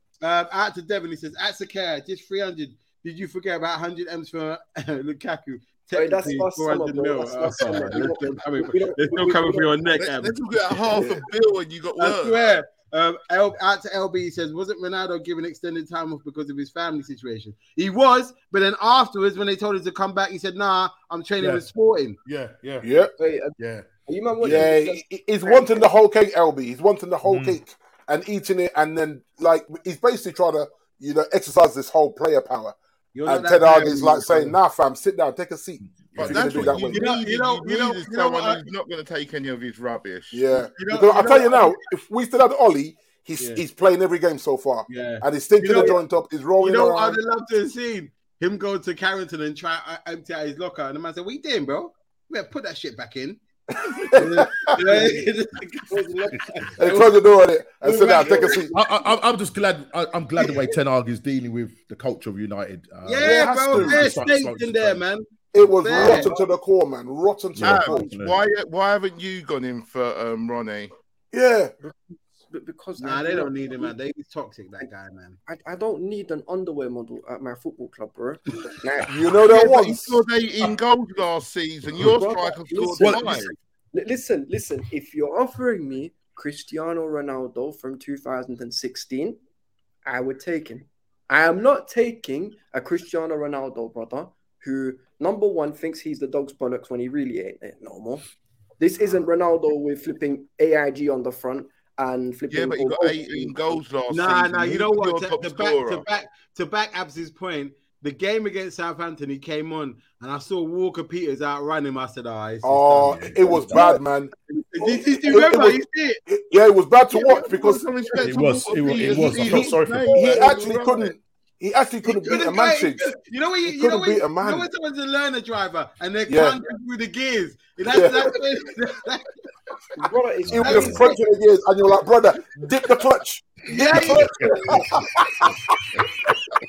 Um, out to Devon, he says, at Sakaya, just 300. Did you forget about 100 M's for Lukaku? Hey, that's Technically, last summer, 400 bro. mil. That's last summer. Okay, let's- I mean, We don't- They're still we- coming we for your neck, Let- Em. Let's look at half a bill and you got I work. swear. Um, L, out to LB he says, wasn't Ronaldo given extended time off because of his family situation? He was, but then afterwards, when they told him to come back, he said, "Nah, I'm training Yeah. with Sporting." Yeah, yeah, Yeah, Wait, are yeah. you man watching yeah. this? he- He's wanting the whole cake, LB. He's wanting the whole Mm. cake and eating it, and then like he's basically trying to, you know, exercise this whole player power. You're And not Ted that Hag player is anymore, like saying, son. "Nah, fam, sit down, take a seat." But You're that's gonna do that what you way. need. You know- you know- you you know- need is you know what someone I- who's not going to take any of his rubbish. Yeah, You know- because I you tell know- you now, if we still had Ollie, he's Yeah. he's playing every game so far, Yeah. and he's thinking You know- the joint up, he's rolling You know what I'd around. have loved to have seen him go to Carrington and try uh, empty out his locker, and the man said, "What you doing, bro? Yeah, put that shit back in." And he close the door on it and You're sit down, right, take a you're seat. I, I, I'm just glad. I, I'm glad the way Ten Hag is dealing with the culture of United. Uh, yeah, has bro, to. there's Sorry, snakes sorry, in sorry. there, man. It was Man. rotten to the core, man. Rotten to Yeah. the core. Um, why why haven't you gone in for um, Ronnie? Yeah, But because Nah, I they do don't not- need him, man. They, he's toxic, that guy, man. I, I don't need an underwear model at my football club, bro. Nah. you know that Yeah, but you once. scored 18 goals last season. Your striker scored Well, five. Li- Listen, listen. If you're offering me Cristiano Ronaldo from 2016, I would take him. I am not taking a Cristiano Ronaldo, brother, who number one thinks he's the dog's bollocks when he really ain't it no more. This isn't Ronaldo with flipping AIG on the front and flipping. Yeah, but you got Bordeaux. 18 goals last Nah, season. nah, you Who's know what? your To, top to back, to scorer? back, to back Abs's point, the game against Southampton, he came on and I saw Walker Peters outrun him. I said, "Ah, it's- it's Oh, done, man." it was bad, man. Did, did It- you remember? it was- You see it? It- yeah, it was bad to Yeah, watch but because some respect It to was- Walker it was- it Peters. was. I He- felt he- sorry for him. he he actually right. couldn't. He actually couldn't beat a couldn't man go- six. You know when you, He you know couldn't when, beat a you know man. when someone's a learner driver and they're Yeah. climbing through the gears. That's, Yeah. that's when, Brother, it's He was crazy. just crunching the gears, and you're like, brother, dip the clutch. yeah,